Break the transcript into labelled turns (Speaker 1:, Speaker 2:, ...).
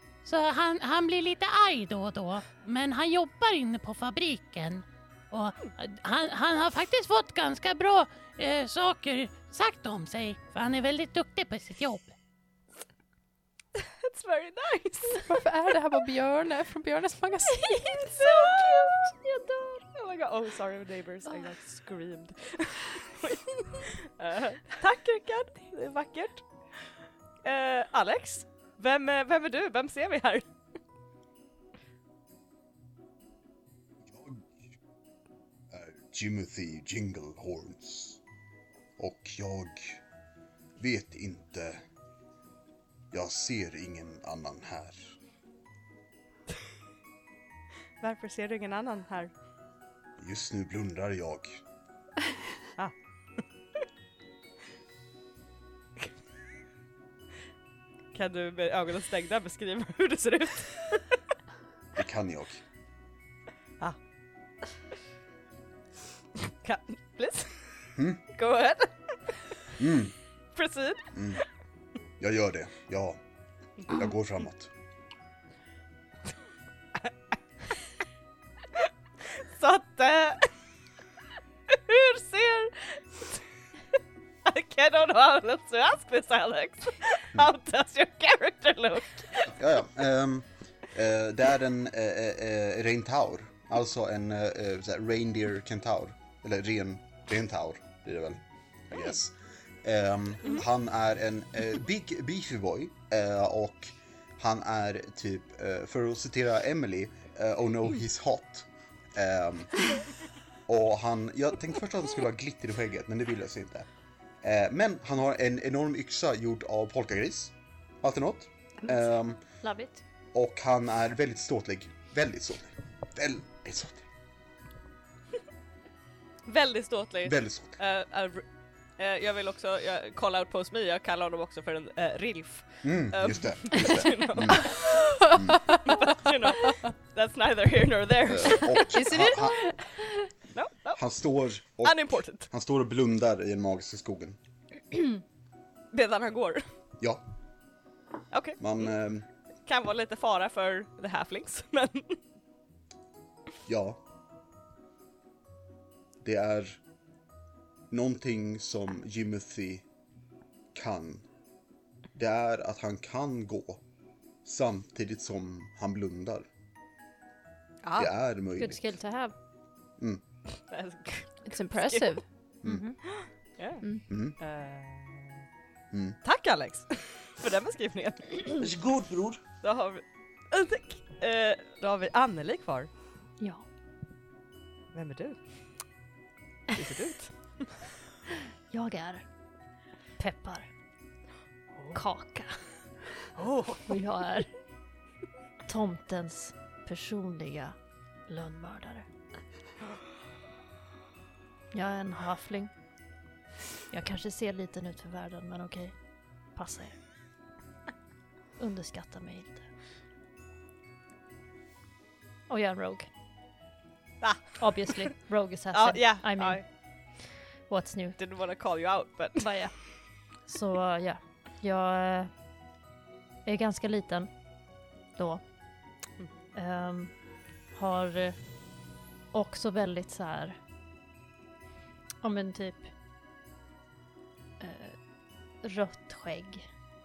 Speaker 1: Så han, han blir lite arg då och då. Men han jobbar inne på fabriken. Och eh, han, han har faktiskt fått ganska bra eh, saker sagt om sig. För han är väldigt duktig på sitt jobb.
Speaker 2: That's very nice!
Speaker 3: Varför är det här bara Björne från Björnes magasin?
Speaker 2: It's so cute! Jag dör! Oh my god, oh sorry neighbors, I got screamed. Eh, tack Rickard, det är vackert. Eh, Alex, vem, eh, vem är du? Vem ser vi här?
Speaker 4: är Jimothy Jinglehorns. Och jag vet inte. Jag ser ingen annan här.
Speaker 2: Varför ser du ingen annan här?
Speaker 4: Just nu blundar jag.
Speaker 2: Kan du med ögonen stängda beskriva hur det ser ut?
Speaker 4: Det kan jag.
Speaker 2: Kan, please?
Speaker 4: Mm.
Speaker 2: Go ahead,
Speaker 4: Mm,
Speaker 2: proceed.
Speaker 4: mm. Jag gör det. Ja. Jag går framåt.
Speaker 2: Så att... eh, hur ser... I cannot how to ask this Alex. How does your character look?
Speaker 4: Ja, ja. ehm, eh, det är en eh, eh, eh, rentaur. Alltså en eh, eh, såhär reindeer kentaur. Eller ren rentaur blir det väl. I guess. Ehm, han är en eh, big beefy boy. eh, och han är typ, eh, för att citera Emily, eh, oh no he's hot. Ehm, och han, jag tänkte först att han skulle ha glitter i skägget men det vill jag så inte. Eh, men han har en enorm yxa gjord av polkagris. Allt i något. Ehm,
Speaker 5: Love it.
Speaker 4: och han är väldigt ståtlig. Väldigt ståtlig. Väldigt ståtlig.
Speaker 2: Väldigt ståtlig.
Speaker 4: Väldigt ståtlig.
Speaker 2: Eh, eh, eh, jag vill också, jag kollar out post me, jag kallar honom också för en eh, rilf.
Speaker 4: Mm,
Speaker 2: Ehm.
Speaker 4: just det. Just det. Mm.
Speaker 2: You know, that's neither here nor there.
Speaker 4: Eh, Och han, han,
Speaker 2: No, no.
Speaker 4: han, står och,
Speaker 2: Unimportant.
Speaker 4: han står och blundar i den magiska skogen.
Speaker 2: Medan han går.
Speaker 4: Ja,
Speaker 2: Okej,
Speaker 4: man...
Speaker 2: Mm.
Speaker 4: ehm,
Speaker 2: kan vara lite fara för the halflings, men
Speaker 4: Ja. Det är någonting som Jimothy kan. Det är att han kan gå samtidigt som han blundar.
Speaker 2: Ah.
Speaker 4: Det är
Speaker 5: Good
Speaker 4: möjligt.
Speaker 5: skill to have.
Speaker 3: It's impressive.
Speaker 2: Ja.
Speaker 4: Mm.
Speaker 2: Eh,
Speaker 4: Mm.
Speaker 2: Tack Alex! För den beskrivningen.
Speaker 4: Varsågod bror.
Speaker 2: Då har vi... Eh, tack. Eh, Då har vi Anneli kvar.
Speaker 5: Ja.
Speaker 2: Vem är du? Hur ser du ut?
Speaker 5: Jag är peppar. Kaka.
Speaker 2: Oh.
Speaker 5: Och jag är tomtens personliga lönnmördare. Jag är en hafling. Jag kanske ser liten ut för världen, men okej. Passa er. Underskatta mig inte. Och jag är en rogue.
Speaker 2: Ah.
Speaker 5: Obviously, rogue
Speaker 2: Ja,
Speaker 5: assassin.
Speaker 2: ja.
Speaker 5: I mean,
Speaker 2: I
Speaker 5: what's new?
Speaker 2: didn't wanna call you out but...
Speaker 5: Bara ja. Så ja, jag eh, är ganska liten då. Ehm, har eh, också väldigt så här, ja men typ eh, rött skägg.